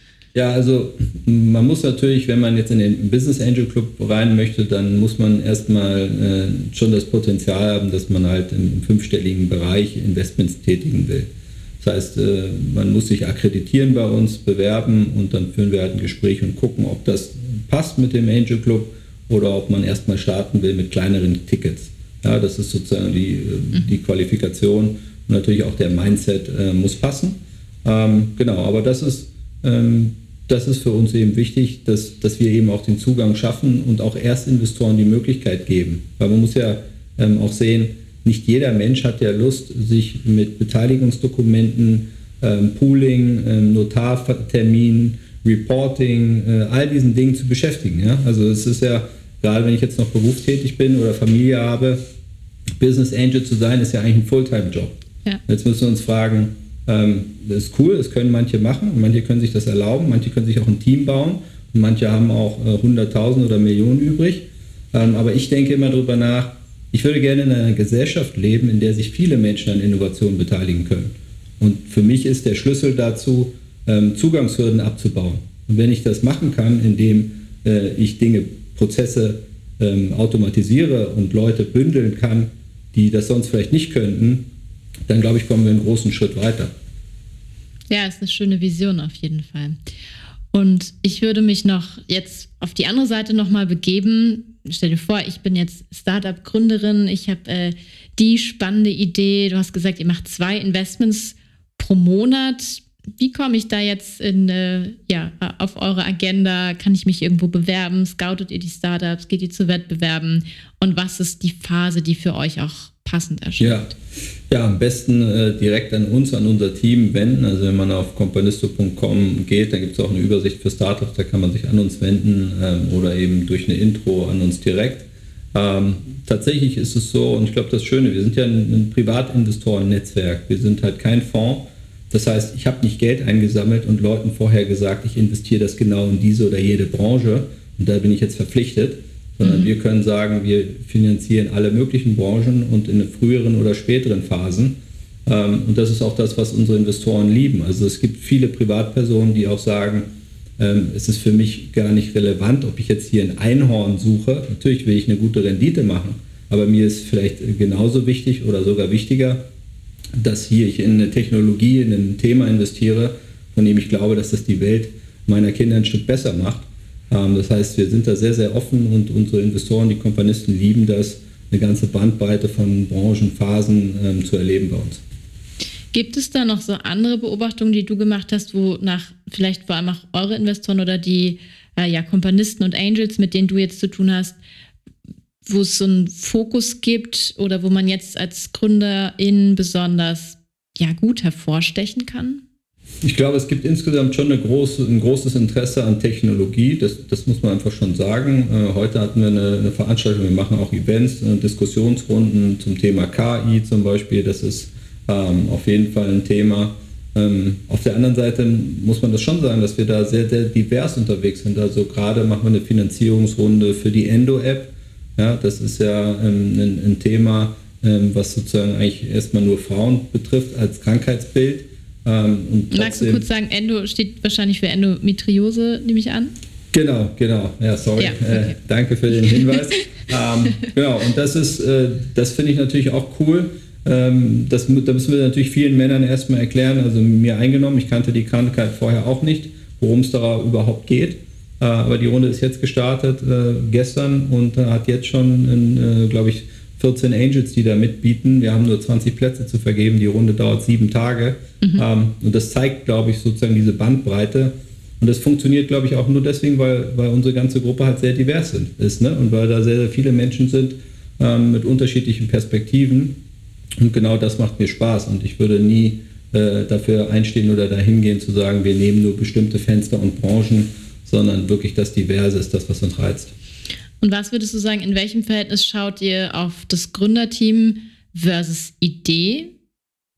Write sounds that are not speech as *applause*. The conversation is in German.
Ja, also man muss natürlich, wenn man jetzt in den Business Angel Club rein möchte, dann muss man erstmal äh, schon das Potenzial haben, dass man halt im fünfstelligen Bereich Investments tätigen will. Das heißt, äh, man muss sich akkreditieren bei uns, bewerben und dann führen wir halt ein Gespräch und gucken, ob das passt mit dem Angel Club oder ob man erstmal starten will mit kleineren Tickets. Ja, das ist sozusagen die, äh, die Qualifikation und natürlich auch der Mindset äh, muss passen. Ähm, genau, aber das ist, ähm, das ist für uns eben wichtig, dass, dass wir eben auch den Zugang schaffen und auch Erstinvestoren die Möglichkeit geben. Weil man muss ja ähm, auch sehen, nicht jeder Mensch hat ja Lust, sich mit Beteiligungsdokumenten, ähm, Pooling, ähm, Notarterminen, Reporting, äh, all diesen Dingen zu beschäftigen. Ja? Also es ist ja, gerade wenn ich jetzt noch berufstätig bin oder Familie habe, Business Angel zu sein, ist ja eigentlich ein Fulltime-Job. Ja. Jetzt müssen wir uns fragen, ähm, das ist cool, das können manche machen manche können sich das erlauben, manche können sich auch ein Team bauen und manche haben auch äh, 100.000 oder Millionen übrig. Ähm, aber ich denke immer darüber nach, ich würde gerne in einer Gesellschaft leben, in der sich viele Menschen an Innovationen beteiligen können. Und für mich ist der Schlüssel dazu, ähm, Zugangshürden abzubauen. Und wenn ich das machen kann, indem äh, ich Dinge, Prozesse ähm, automatisiere und Leute bündeln kann, die das sonst vielleicht nicht könnten, dann glaube ich, kommen wir einen großen Schritt weiter. Ja, ist eine schöne Vision auf jeden Fall. Und ich würde mich noch jetzt auf die andere Seite nochmal begeben. Stell dir vor, ich bin jetzt Startup-Gründerin, ich habe äh, die spannende Idee. Du hast gesagt, ihr macht zwei Investments pro Monat wie komme ich da jetzt in, äh, ja, auf eure Agenda? Kann ich mich irgendwo bewerben? Scoutet ihr die Startups? Geht ihr zu Wettbewerben? Und was ist die Phase, die für euch auch passend erscheint? Ja, ja am besten äh, direkt an uns, an unser Team wenden. Also wenn man auf companisto.com geht, dann gibt es auch eine Übersicht für Startups, da kann man sich an uns wenden ähm, oder eben durch eine Intro an uns direkt. Ähm, tatsächlich ist es so, und ich glaube, das Schöne, wir sind ja ein, ein Privatinvestoren-Netzwerk. Wir sind halt kein Fonds. Das heißt, ich habe nicht Geld eingesammelt und Leuten vorher gesagt, ich investiere das genau in diese oder jede Branche und da bin ich jetzt verpflichtet, sondern wir können sagen, wir finanzieren alle möglichen Branchen und in früheren oder späteren Phasen. Ähm, und das ist auch das, was unsere Investoren lieben. Also es gibt viele Privatpersonen, die auch sagen, ähm, es ist für mich gar nicht relevant, ob ich jetzt hier ein Einhorn suche. Natürlich will ich eine gute Rendite machen, aber mir ist vielleicht genauso wichtig oder sogar wichtiger, dass hier ich in eine Technologie, in ein Thema investiere, von dem ich glaube, dass das die Welt meiner Kinder ein Stück besser macht. Ähm, das heißt, wir sind da sehr, sehr offen und unsere Investoren, die Kompanisten lieben das, eine ganze Bandbreite von Branchen, Phasen ähm, zu erleben bei uns. Gibt es da noch so andere Beobachtungen, die du gemacht hast, wo nach vielleicht vor allem auch eure Investoren oder die äh, ja, Kompanisten und Angels, mit denen du jetzt zu tun hast, wo es so einen Fokus gibt oder wo man jetzt als Gründerin besonders ja, gut hervorstechen kann? Ich glaube, es gibt insgesamt schon große, ein großes Interesse an Technologie. Das, das muss man einfach schon sagen. Äh, heute hatten wir eine, eine, Veranstaltung, wir machen auch Events, äh, Diskussionsrunden zum Thema KI zum Beispiel. Das ist ähm, auf jeden Fall ein Thema. Ähm, auf der anderen Seite muss man das schon sagen, dass wir da sehr, sehr divers unterwegs sind. Also gerade machen wir eine Finanzierungsrunde für die Endo-App. Ja, das ist ja ähm, ein, ein, Thema, ähm, was sozusagen eigentlich erstmal nur Frauen betrifft als Krankheitsbild. Ähm, Magst du kurz sagen, Endo steht wahrscheinlich für Endometriose, nehme ich an? Genau, genau. Ja, sorry. Ja, okay. äh, danke für den Hinweis. *laughs* ähm, genau, und das ist, äh, das finde ich natürlich auch cool. Ähm, das, da müssen wir natürlich vielen Männern erstmal erklären, also mir eingenommen, ich kannte die Krankheit vorher auch nicht, worum es da überhaupt geht. Äh, aber die Runde ist jetzt gestartet äh, gestern und äh, hat jetzt schon, glaube ich, 14 Angels, die da mitbieten. Wir haben nur 20 Plätze zu vergeben. Die Runde dauert sieben Tage. Mhm. Ähm, und das zeigt, glaube ich, sozusagen diese Bandbreite. Und das funktioniert, glaube ich, auch nur deswegen, weil, weil unsere ganze Gruppe halt sehr divers sind, ist. Ne? Und weil da sehr, sehr viele Menschen sind ähm, mit unterschiedlichen Perspektiven. Und genau das macht mir Spaß. Und ich würde nie äh, dafür einstehen oder dahin gehen zu sagen, wir nehmen nur bestimmte Fenster und Branchen, sondern wirklich das Diverse ist das, was uns reizt. Und was würdest du sagen, in welchem Verhältnis schaut ihr auf das Gründerteam versus Idee?